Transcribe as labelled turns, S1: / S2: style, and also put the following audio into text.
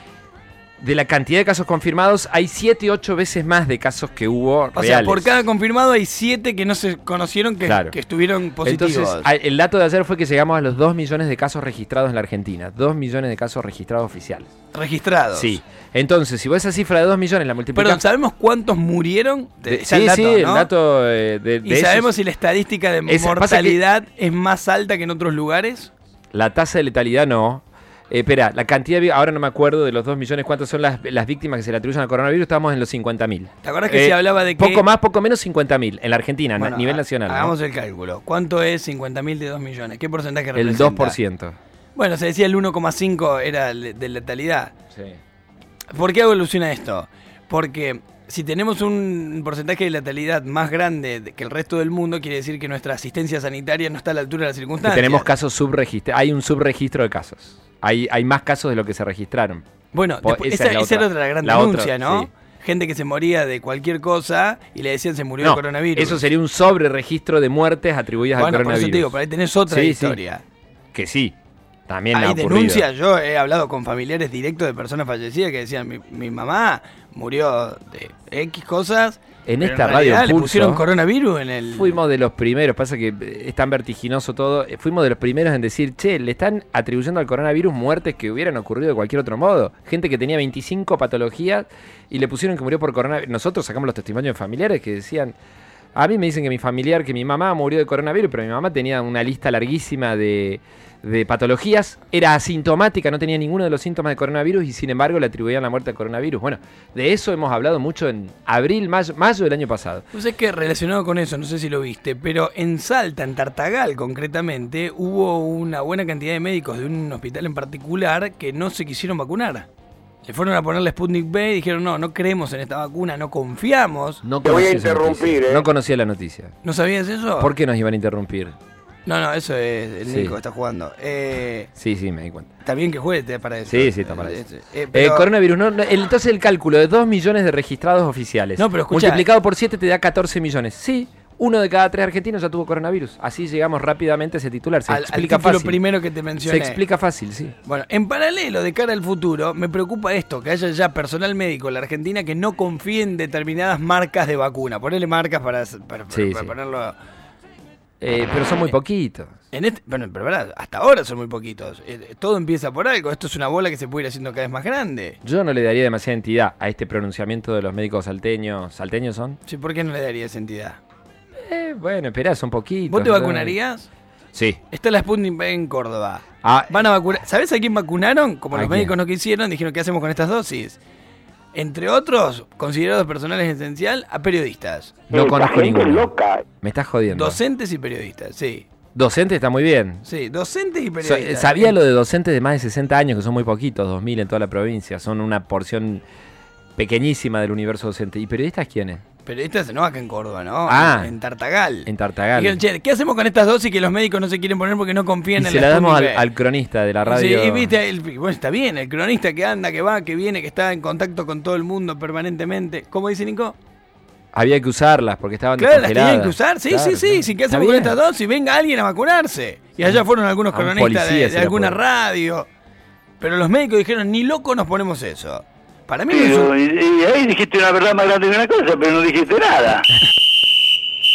S1: de la cantidad de casos confirmados hay 7, 8 veces más de casos que hubo
S2: O sea,
S1: reales.
S2: por cada confirmado hay siete que no se conocieron que,
S1: Claro.
S2: que estuvieron positivos.
S1: Entonces, a- el dato de ayer fue que llegamos a los 2 millones de casos registrados en la Argentina. 2 millones de casos registrados oficiales.
S2: registrados.
S1: Sí. Entonces, si vos esa cifra de 2 millones la
S2: Perdón,
S1: multiplicás...
S2: ¿sabemos cuántos murieron?
S1: de-
S2: Está el
S1: sí, sí,
S2: dato,
S1: el
S2: ¿no?
S1: dato eh, de, de
S2: ¿Y
S1: esos-
S2: sabemos si la estadística de
S1: Esa- pasa que-
S2: mortalidad es más alta que en otros lugares?
S1: La tasa de letalidad no. Eh, espera, la cantidad, de vi- ahora no me acuerdo de los 2 millones, cuántas son las, las víctimas que se le atribuyen al coronavirus, estábamos en los 50.000.
S2: ¿Te acuerdas que se hablaba de que-
S1: Eh, Poco más, poco menos 50.000 en la Argentina,
S2: Bueno,
S1: a nivel
S2: ha-
S1: nacional. ¿no?
S2: Hagamos el cálculo. ¿Cuánto es 50.000 de 2 millones? ¿Qué porcentaje
S1: El
S2: representa?
S1: 2%.
S2: Bueno, se decía el 1,5 era le- de letalidad.
S1: Sí.
S2: ¿Por qué hago alusión a esto? Porque si tenemos un porcentaje de letalidad más grande de- que el resto del mundo, quiere decir que nuestra asistencia sanitaria no está a la altura de las
S1: Que
S2: circunstancias.
S1: tenemos casos subregistrados. Hay un subregistro de casos. Hay, hay más casos de lo que se registraron.
S2: Bueno,
S1: Po-
S2: después-
S1: esa
S2: esa,
S1: es la
S2: esa era
S1: otra.
S2: otra gran
S1: La otra,
S2: denuncia, ¿no?
S1: sí.
S2: Gente que se moría de cualquier cosa y le decían se murió de
S1: No,
S2: coronavirus.
S1: eso sería un sobreregistro de muertes atribuidas
S2: bueno,
S1: al
S2: por eso
S1: coronavirus.
S2: te digo, por ahí tenés otra
S1: Sí, sí.
S2: historia.
S1: Que sí, también ha
S2: Hay
S1: ocurrido.
S2: denuncias, yo he hablado con familiares directos de personas fallecidas que decían, mi, mi mamá murió de X cosas.
S1: En
S2: pero
S1: esta radio
S2: realidad le
S1: Pulso,
S2: pusieron coronavirus en el...
S1: Fuimos de los primeros, pasa que eh, es tan vertiginoso todo, eh, fuimos de los primeros en decir, che, le están atribuyendo al coronavirus muertes que hubieran ocurrido de cualquier otro modo. Gente que tenía 25 patologías y le pusieron que murió por coronavirus. Nosotros sacamos los testimonios de familiares que decían, a mí me dicen que mi familiar, que mi mamá murió de coronavirus, pero mi mamá tenía una lista larguísima de, de patologías, era asintomática, no tenía ninguno de los síntomas de coronavirus y sin embargo le atribuían la muerte al coronavirus. Bueno, de eso hemos hablado mucho en abril, mayo, mayo del año pasado.
S2: Pues es que relacionado con eso, no sé si lo viste, pero en Salta, en Tartagal concretamente, hubo una buena cantidad de médicos de un hospital en particular que no se quisieron vacunar. Le fueron a poner la Sputnik B y dijeron, no, no creemos en esta vacuna, no confiamos.
S1: No
S3: Te voy
S1: conocía
S3: a
S1: esa
S3: interrumpir,
S1: noticia.
S3: ¿eh?
S1: No conocía la noticia.
S2: ¿No sabías eso?
S1: ¿Por qué nos iban a interrumpir?
S2: No, no, eso es el
S1: Sí.
S2: Nico que está jugando. Eh,
S1: Sí, sí, me di cuenta.
S2: está bien que juegue, te parece.
S1: Sí, sí, está para
S2: Eh,
S1: eso.
S2: eh,
S1: Eh,
S2: pero-
S1: coronavirus, no, no, el- entonces el cálculo de 2 millones de registrados oficiales.
S2: No, pero escucha.
S1: Multiplicado por 7 te da 14 millones. Sí, uno de cada tres argentinos ya tuvo coronavirus. Así llegamos rápidamente a ese titular. Se
S2: al, al
S1: explica
S2: título
S1: fácil.
S2: primero que te
S1: Se
S2: mencioné.
S1: explica fácil, sí.
S2: Bueno, en paralelo, de cara al futuro, me preocupa esto, que haya ya personal médico en la Argentina que no confíe en determinadas marcas de vacuna. Ponele marcas para, para- para-
S1: Sí,
S2: para
S1: sí.
S2: ponerlo...
S1: Eh, pero son muy poquitos.
S2: En este, bueno, pero verdad, hasta ahora son muy poquitos. Eh, todo empieza por algo. Esto es una bola que se puede ir haciendo cada vez más grande.
S1: Yo no le daría demasiada entidad a este pronunciamiento de los médicos salteños. ¿Salteños son?
S2: Sí, ¿por qué no le daría esa entidad?
S1: Eh, bueno, esperá, son poquitos.
S2: ¿Vos te
S1: ¿verdad?
S2: vacunarías?
S1: Sí.
S2: Está la Sputnik B en Córdoba.
S1: Ah,
S2: Van a vacunar. ¿Sabés a quién vacunaron? Como
S1: ¿A
S2: los
S1: quién?
S2: médicos no quisieron, dijeron, ¿qué hacemos con estas dosis? Entre otros, considerados personales esencial, a periodistas.
S1: no
S3: Esta
S1: conozco
S3: gente es
S1: ninguno.
S3: loca.
S1: Me estás jodiendo.
S2: Docentes y periodistas, sí.
S1: Docente está muy bien.
S2: Sí, docentes y
S1: So- eh,
S2: periodistas.
S1: sabía lo de docentes de más de 60 años, que son muy poquitos, 2.000 en toda la provincia. Son una porción pequeñísima del universo docente. ¿Y periodistas quiénes?
S2: Periodistas no acá en Córdoba, ¿no?
S1: Ah.
S2: En Tartagal.
S1: En Tartagal.
S2: Dijeron, che, ¿qué hacemos con estas dosis que los médicos no se quieren poner porque no
S1: Y
S2: confían en
S1: se
S2: la
S1: la damos al,
S2: Sputnik B?
S1: al cronista de la radio.
S2: Sí, y viste, el- bueno, está bien, el cronista que anda, que va, que viene, que está en contacto con todo el mundo permanentemente. ¿Cómo dice Nico?
S1: Había que usarlas porque estaban
S2: Claro, las
S1: descongeladas.
S2: tenían que usar, sí, sí,
S1: Claro,
S2: sí,
S1: claro.
S2: sí, ¿qué
S1: Está
S2: hacemos con
S1: bien.
S2: estas dosis? Venga alguien a vacunarse. Y allá fueron algunos
S1: A un
S2: cronistas
S1: policía
S2: de,
S1: se
S2: de
S1: la
S2: alguna
S1: pone.
S2: radio. Pero los médicos dijeron, ni loco nos ponemos eso. Para mí no es un-
S4: Pero, y, y ahí dijiste una verdad más grande que una cosa, pero no dijiste nada.